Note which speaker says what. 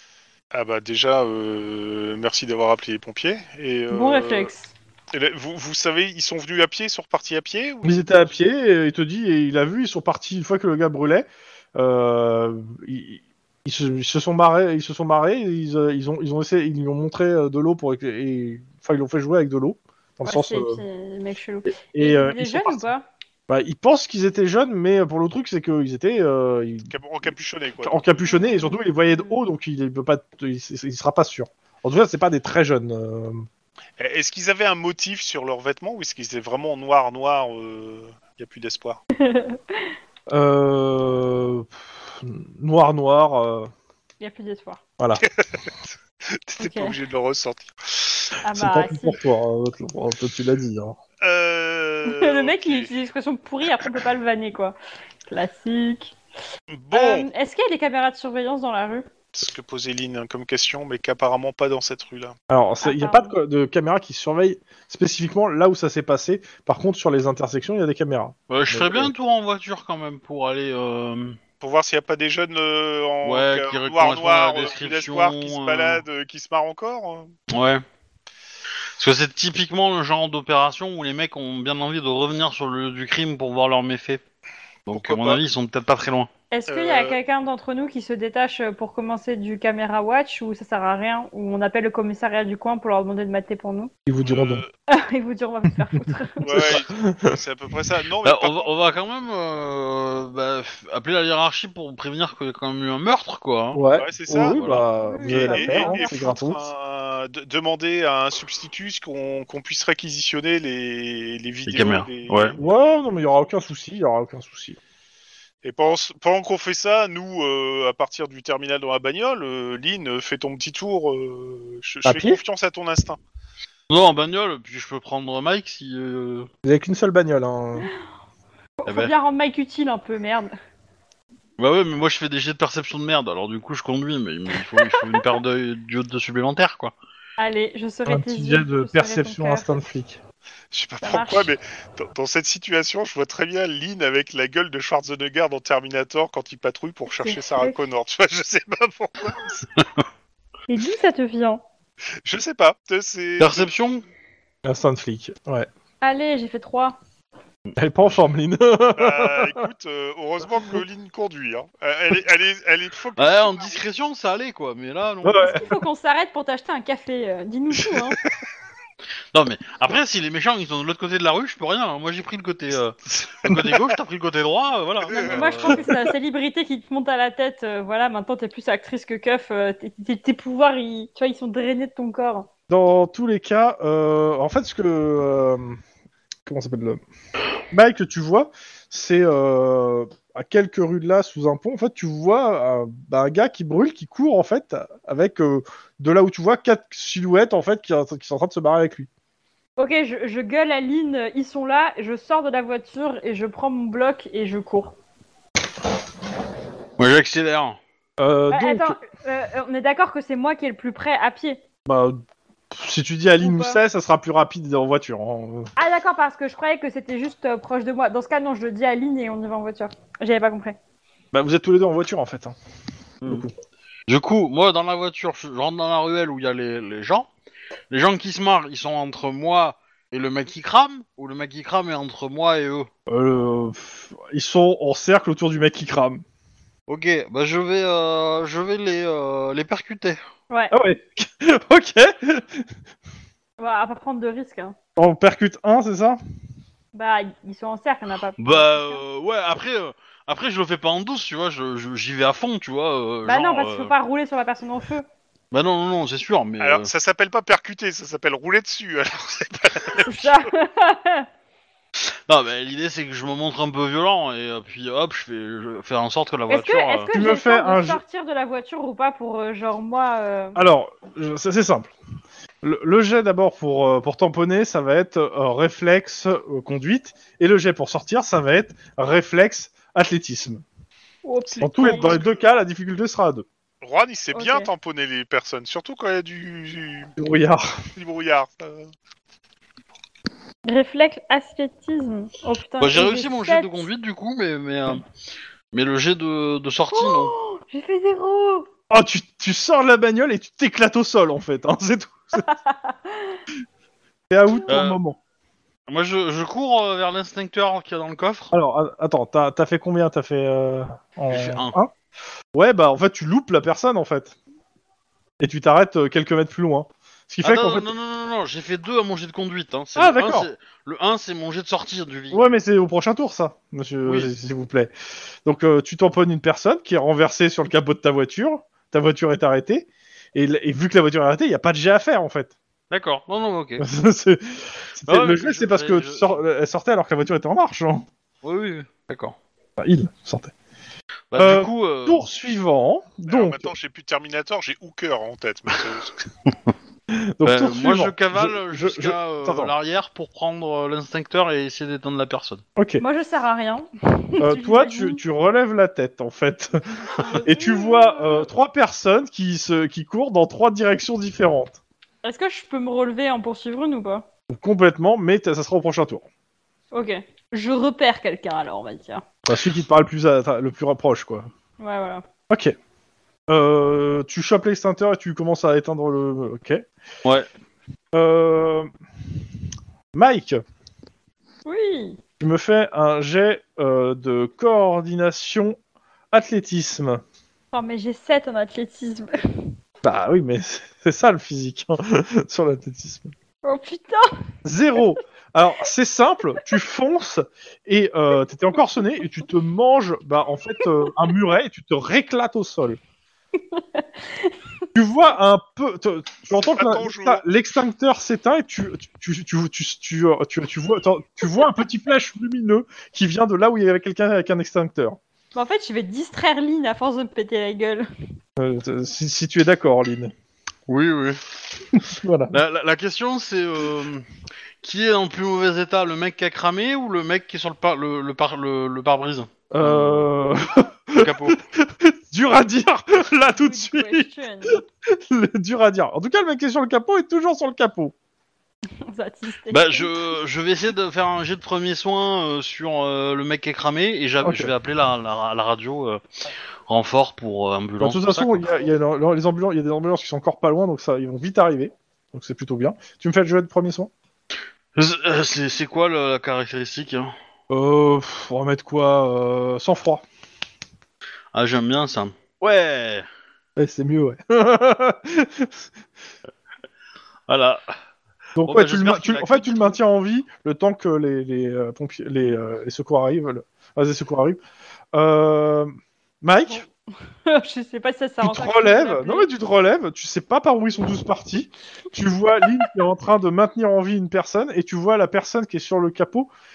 Speaker 1: Ah bah déjà, euh, merci d'avoir appelé les pompiers. Et, euh,
Speaker 2: Bon réflexe.
Speaker 1: et là, vous, vous savez, ils sont venus à pied, ils sont repartis à pied ou-
Speaker 3: Ils étaient à pied, et euh, il te dit, et il a vu, ils sont partis une fois que le gars brûlait. euh, ils, ils se, ils se sont marrés, ils se sont marrés, ils, euh, ils ont, ils ont essayé, ils lui ont montré euh, de l'eau pour, éc- et, enfin, ils l'ont fait jouer avec de l'eau, dans le
Speaker 2: Ouais,
Speaker 3: sens.
Speaker 2: c'est-
Speaker 3: euh,
Speaker 2: c'est- mec chelou.
Speaker 3: et euh,
Speaker 2: il est
Speaker 3: ils, sont
Speaker 2: jeune ou
Speaker 3: partis.
Speaker 2: pas
Speaker 3: Bah, ils pensent qu'ils étaient jeunes, mais euh, pour le truc, c'est qu'ils étaient euh, ils-
Speaker 1: Cap- Encapuchonnés quoi.
Speaker 3: encapuchonnés et surtout ils les voyaient de haut, donc il, ne peut pas, t- il, il sera pas sûr. En tout cas, c'est pas des très jeunes. euh,
Speaker 1: Eh, Est-ce qu'ils avaient un motif sur leurs vêtements ou est-ce qu'ils étaient vraiment noir noir Il n'y a plus d'espoir.
Speaker 3: euh, pff, noir, noir. euh,
Speaker 2: Il y a plus d'espoir.
Speaker 1: T'étais pas
Speaker 2: Ok.
Speaker 1: obligé de le ressortir.
Speaker 2: Ah
Speaker 3: c'est
Speaker 2: bah,
Speaker 3: pas
Speaker 2: si.
Speaker 3: pour toi, hein, toi, toi, tu l'as dit. hein.
Speaker 1: Euh,
Speaker 2: le mec,
Speaker 1: ok.
Speaker 2: il utilise l'expression pourrie, après on peut pas le vanner, quoi. Classique.
Speaker 1: Bon,
Speaker 2: Euh, Est-ce qu'il y a des caméras de surveillance dans la rue
Speaker 1: ce que posait Lynn hein, comme question, mais qu'apparemment pas dans cette rue là.
Speaker 3: Alors, il n'y a
Speaker 2: Ah,
Speaker 3: pas de, co- de caméra qui surveille spécifiquement là où ça s'est passé. Par contre, sur les intersections, il y a des caméras.
Speaker 4: Euh, je
Speaker 3: Mais-
Speaker 4: ferais bien un tour en voiture quand même pour aller. euh,
Speaker 1: Pour voir s'il n'y a pas des jeunes euh, en
Speaker 4: Ouais,
Speaker 1: ca-
Speaker 4: qui
Speaker 1: noir
Speaker 4: correspondent à la
Speaker 1: noir, euh, plus
Speaker 4: description,
Speaker 1: d'espoir, qui se
Speaker 4: euh.
Speaker 1: baladent, euh, qui se marrent encore. hein.
Speaker 4: Ouais. Parce que c'est typiquement le genre d'opération où les mecs ont bien envie de revenir sur le lieu du crime pour voir leurs méfaits. Donc,
Speaker 1: Pourquoi
Speaker 4: à mon
Speaker 1: pas.
Speaker 4: avis, ils sont peut-être pas très loin.
Speaker 2: Est-ce qu'il y a
Speaker 1: Euh.
Speaker 2: quelqu'un d'entre nous qui se détache pour commencer du caméra watch ou ça sert à rien Ou on appelle le commissariat du coin pour leur demander de mater pour nous
Speaker 3: Ils vous diront
Speaker 1: Euh,
Speaker 3: donc.
Speaker 2: Ils vous diront on va vous faire foutre.
Speaker 1: Ouais, ouais, c'est à peu près ça. Non, mais
Speaker 4: Bah,
Speaker 1: par
Speaker 4: on, va, on va quand même euh, bah, f- appeler la hiérarchie pour prévenir qu'il y a quand même eu un meurtre, quoi. hein.
Speaker 3: Ouais,
Speaker 1: ouais, c'est ça.
Speaker 3: oui, bah,
Speaker 2: Oui,
Speaker 3: vous avez
Speaker 2: la
Speaker 3: la
Speaker 2: et-
Speaker 3: paire, hein,
Speaker 2: et
Speaker 3: c'est
Speaker 1: foutre
Speaker 3: gratos.
Speaker 1: un- de- demander à un substitut ce qu'on qu'on puisse réquisitionner les, les vidéos.
Speaker 4: caméras, ouais.
Speaker 3: Ouais, non, mais il n'y aura aucun souci, il y aura aucun souci.
Speaker 1: Et pendant, ce- pendant qu'on fait ça, nous, euh, à partir du terminal dans la bagnole, euh, Lynn, euh, fais ton petit tour. euh, je je
Speaker 3: À
Speaker 1: fais
Speaker 3: pied
Speaker 1: confiance à ton instinct.
Speaker 4: Non, en bagnole, puis je peux prendre Mike si. euh,
Speaker 3: Vous avez qu'une seule bagnole. Hein.
Speaker 2: Faut,
Speaker 4: Eh
Speaker 2: faut
Speaker 4: ben.
Speaker 2: bien rendre Mike utile un peu, merde.
Speaker 4: Bah ouais, mais moi je fais des jets de perception de merde, alors du coup je conduis, mais il me- il faut, il faut une paire d'œil- d'yeux de supplémentaires quoi.
Speaker 2: Allez, je serai
Speaker 3: Un
Speaker 2: tes
Speaker 3: petit
Speaker 2: yeux,
Speaker 3: jet de
Speaker 2: je serai ton
Speaker 3: perception
Speaker 2: cœur.
Speaker 3: instinct de flic.
Speaker 1: Je sais pas
Speaker 2: Ça
Speaker 1: pourquoi,
Speaker 2: marche.
Speaker 1: mais dans, dans cette situation, je vois très bien Lynn avec la gueule de Schwarzenegger dans Terminator quand il patrouille pour chercher
Speaker 2: C'est
Speaker 1: Sarah
Speaker 2: vrai.
Speaker 1: Connor. Tu vois, je sais pas pourquoi.
Speaker 2: Et d'où ça te vient
Speaker 1: Je sais pas. C'est.
Speaker 4: Perception
Speaker 3: Instinct de flic, ouais.
Speaker 2: Allez, j'ai fait 3.
Speaker 3: Elle est pas en forme, Lynn.
Speaker 1: Bah, écoute, euh, heureusement que Lynn conduit. hein. Euh, Elle est, elle est, elle est focus.
Speaker 4: Ouais, en discrétion ça allait quoi, mais là non.
Speaker 3: Ouais.
Speaker 2: Est-ce qu'il faut qu'on s'arrête pour t'acheter un café euh, Dis-nous tout, hein.
Speaker 4: Non mais après, si les méchants ils sont de l'autre côté de la rue, je peux rien. hein. Moi j'ai pris le côté, euh, le côté gauche, t'as pris le côté droit, euh, voilà.
Speaker 1: Non,
Speaker 2: Mais moi, je pense que c'est la célébrité qui te monte à la tête. euh, voilà, maintenant, t'es plus actrice que keuf. euh, t'es- t'es- tes pouvoirs, ils, tu vois, ils sont drainés de ton corps.
Speaker 3: Dans tous les cas, euh, en fait, ce que. euh, comment s'appelle le. Mike, que tu vois, c'est euh, à quelques rues de là, sous un pont, en fait, tu vois un, bah, un gars qui brûle, qui court, en fait, avec euh, de là où tu vois quatre silhouettes, en fait, qui, qui sont en train de se barrer avec lui.
Speaker 2: Ok, je, je gueule à Lynn, euh, ils sont là, je sors de la voiture et je prends mon bloc et je cours.
Speaker 4: Moi j'accélère.
Speaker 3: Euh,
Speaker 2: Ah,
Speaker 3: donc,
Speaker 2: Attends, euh, euh, on est d'accord que c'est moi qui est le plus près à pied.
Speaker 3: bah, si tu dis à Lynn
Speaker 2: Ou
Speaker 3: où
Speaker 2: pas.
Speaker 3: c'est, ça sera plus rapide en voiture. hein.
Speaker 2: Ah d'accord, parce que je croyais que c'était juste euh, proche de moi. Dans ce cas, non, je le dis à Lynn et on y va en voiture. J'avais pas compris.
Speaker 3: Bah, vous êtes tous les deux en voiture, en fait. hein.
Speaker 4: Du coup, moi dans la voiture, je je rentre dans la ruelle où il y a les, les gens. Les gens qui se marrent, ils sont entre moi et le mec qui crame, ou le mec qui crame est entre moi et eux.
Speaker 3: Euh, pff, ils sont en cercle autour du mec qui crame.
Speaker 4: Ok, bah je vais, euh, je vais les, euh, les percuter.
Speaker 2: Ouais,
Speaker 3: Ah ouais Ok
Speaker 2: on va pas prendre de risques. hein.
Speaker 3: On percute un, c'est ça
Speaker 2: Bah, ils sont en cercle, on n'a pas.
Speaker 4: Bah euh, ouais, après, euh, après je le fais pas en douce, tu vois, je- je- j'y vais à fond, tu vois. euh,
Speaker 2: Bah non,
Speaker 4: genre,
Speaker 2: parce qu'il
Speaker 4: euh,
Speaker 2: faut pas rouler sur la personne en feu.
Speaker 4: Bah non, non, non, c'est sûr, mais...
Speaker 1: Alors,
Speaker 4: euh,
Speaker 1: ça s'appelle pas percuter, ça s'appelle rouler dessus. Alors, c'est pas-
Speaker 2: C'est ça.
Speaker 4: non, mais l'idée c'est que je me montre un peu violent, et euh, puis hop, je fais, je fais en sorte que la
Speaker 2: Est-ce
Speaker 4: voiture...
Speaker 2: que, est-ce
Speaker 4: euh,
Speaker 2: que
Speaker 3: Tu
Speaker 2: j'ai
Speaker 3: me
Speaker 2: le
Speaker 3: fais
Speaker 2: temps
Speaker 3: un
Speaker 2: de
Speaker 3: jeu-
Speaker 2: sortir de la voiture ou pas pour euh, genre moi euh,
Speaker 3: Alors, je- c'est c'est simple. Le, le jet d'abord pour, euh, pour tamponner, ça va être euh, réflexe euh, conduite, et le jet pour sortir, ça va être réflexe athlétisme.
Speaker 2: oh,
Speaker 3: Dans, tous les,
Speaker 2: putain.
Speaker 3: dans les deux cas, la difficulté sera à deux.
Speaker 1: Juan, il sait bien
Speaker 2: Ok.
Speaker 1: tamponner les personnes, surtout quand il y a du, du-
Speaker 3: Du brouillard.
Speaker 1: du brouillard. Euh,
Speaker 2: Réflexe athlétisme. Oh putain.
Speaker 4: Bah, j'ai
Speaker 2: et
Speaker 4: réussi mon jet
Speaker 2: sept.
Speaker 4: de conduite du coup, mais mais, euh, mais le jet de, de sortie non.
Speaker 2: Oh, j'ai fait zéro.
Speaker 3: Oh, tu, tu sors de la bagnole et tu t'éclates au sol, en fait, hein, c'est tout. C'est à out pour
Speaker 4: Euh.
Speaker 3: le moment.
Speaker 4: Moi je, je cours euh, vers l'instincteur qu'il y a dans le coffre.
Speaker 3: Alors, a- attends, t'as t'as fait combien T'as fait, euh, en...
Speaker 4: J'ai fait un.
Speaker 3: Ouais, bah en fait, tu loupes la personne en fait. Et tu t'arrêtes euh, quelques mètres plus loin. Ce qui
Speaker 4: Ah
Speaker 3: fait
Speaker 4: non,
Speaker 3: qu'en fait.
Speaker 4: non, non, non, non, non, j'ai fait deux à mon jet de conduite. Hein. C'est
Speaker 3: Ah,
Speaker 4: le un,
Speaker 3: d'accord.
Speaker 4: c'est- Le 1 c'est mon jet de sortie du véhicule.
Speaker 3: Ouais, mais c'est au prochain tour ça, monsieur,
Speaker 4: Oui.
Speaker 3: s- s'il vous plaît. Donc, euh, tu tamponnes une personne qui est renversée sur le capot de ta voiture. Ta voiture est arrêtée. Et, l- et vu que la voiture est arrêtée, il n'y a pas de jet à faire en fait.
Speaker 4: D'accord, non, non, ok.
Speaker 3: C'est- c'était-
Speaker 4: Ah ouais,
Speaker 3: le
Speaker 4: mais
Speaker 3: jet,
Speaker 4: je-
Speaker 3: c'est parce
Speaker 4: je-
Speaker 3: que
Speaker 4: je-
Speaker 3: tu sors- elle sortait alors que la voiture était en marche. hein.
Speaker 4: Oui, oui, oui, d'accord.
Speaker 3: Enfin, il sortait.
Speaker 4: Bah,
Speaker 3: Euh,
Speaker 4: du coup, euh,
Speaker 3: Tour suivant.
Speaker 1: alors
Speaker 3: Donc,
Speaker 1: maintenant, j'ai plus Terminator, j'ai Hooker en tête. mais c'est-
Speaker 3: donc,
Speaker 4: bah,
Speaker 3: tour
Speaker 4: moi
Speaker 3: suivant.
Speaker 4: je cavale
Speaker 3: Je- je- je-
Speaker 4: jusqu'à euh,
Speaker 3: t'entends.
Speaker 4: l'arrière pour prendre euh, l'instincteur et essayer d'éteindre la personne.
Speaker 3: Ok.
Speaker 2: Moi, je sers à rien.
Speaker 3: Euh,
Speaker 2: Tu
Speaker 3: toi,
Speaker 2: l'imagines.
Speaker 3: tu, tu relèves la tête en fait. Et tu vois euh, trois personnes qui, se, qui courent dans trois directions différentes.
Speaker 2: Euh, Est-ce que je peux me relever et en poursuivre une ou pas
Speaker 3: Donc, complètement, mais t- ça sera au prochain tour.
Speaker 2: Ok. Je repère quelqu'un alors, on va dire.
Speaker 3: Enfin, celui qui te parle le plus, à- le plus rapproche, quoi.
Speaker 2: Ouais, voilà.
Speaker 3: Ok. Euh, tu chopes l'extincteur et tu commences à éteindre le. Ok.
Speaker 4: Ouais.
Speaker 3: Euh, Mike,
Speaker 2: Oui.
Speaker 3: tu me fais un jet euh, de coordination athlétisme.
Speaker 2: Oh, mais j'ai 7 en athlétisme.
Speaker 3: Bah oui, mais c'est ça le physique hein, sur l'athlétisme.
Speaker 2: Oh putain
Speaker 3: Zéro. Alors c'est simple, tu fonces et euh, t'étais encore sonné et tu te manges bah en fait euh, un muret et tu te réclates au sol. tu vois un peu, te- tu entends que
Speaker 1: Pas
Speaker 3: la-
Speaker 1: ton jour.
Speaker 3: la- l'extincteur s'éteint et tu tu tu tu tu, tu, euh, tu- tu vois attends, tu vois un petit flash lumineux qui vient de là où il y avait quelqu'un avec un extincteur.
Speaker 2: Mais en fait, je vais distraire Lynn à force de me péter la gueule.
Speaker 3: Euh, t- si, si tu es d'accord, Lynn.
Speaker 4: Oui, oui.
Speaker 3: Voilà.
Speaker 4: La, la- la question, c'est euh, qui est en plus mauvais état, le mec qui a cramé ou le mec qui est sur le par le, le par le, le pare-brise,
Speaker 3: Euh...
Speaker 4: le capot.
Speaker 3: Dur à dire, là tout de
Speaker 2: Good
Speaker 3: suite.
Speaker 2: question.
Speaker 3: Dur à dire. En tout cas, le mec qui est sur le capot est toujours sur le capot.
Speaker 2: That is taken.
Speaker 4: bah, je, je vais essayer de faire un jet de premier soin euh, sur euh, le mec qui est cramé et j'a-
Speaker 3: Ok.
Speaker 4: je vais appeler la, la, la radio euh, renfort pour euh,
Speaker 3: Enfin,
Speaker 4: ambulance.
Speaker 3: Bah, de toute
Speaker 4: tout ça,
Speaker 3: façon,
Speaker 4: quoi.
Speaker 3: il y a, il y a le- le- les ambulances, il y a des ambulances qui sont encore pas loin, donc ça, ils vont vite arriver. Donc c'est plutôt bien. Tu me fais le jeu de premier soin
Speaker 4: C'est- euh, c'est c'est quoi le- la caractéristique hein
Speaker 3: Euh, pff, on va mettre quoi euh, Sans froid.
Speaker 4: Ah, j'aime bien ça. Ouais.
Speaker 3: Ouais, Eh, c'est mieux, ouais.
Speaker 4: Voilà.
Speaker 3: Donc
Speaker 4: Bon,
Speaker 3: ouais,
Speaker 4: bah,
Speaker 3: tu le,
Speaker 4: j'espère
Speaker 3: ma-
Speaker 4: qu'il
Speaker 3: tu-
Speaker 4: a
Speaker 3: en fait,
Speaker 4: cliqué.
Speaker 3: tu le maintiens en vie le temps que les, les, euh, pompiers, les, euh, les secours arrivent. le- ah, les secours arrivent. Euh, Mike,
Speaker 2: je sais pas si ça, ça
Speaker 3: tu
Speaker 2: rentre
Speaker 3: te
Speaker 2: à quoi
Speaker 3: relèves.
Speaker 2: l'appeler.
Speaker 3: Non mais tu te relèves. Tu sais pas par où ils sont tous partis. Tu vois Lynn qui est en train de maintenir en vie une personne et tu vois la personne qui est sur le capot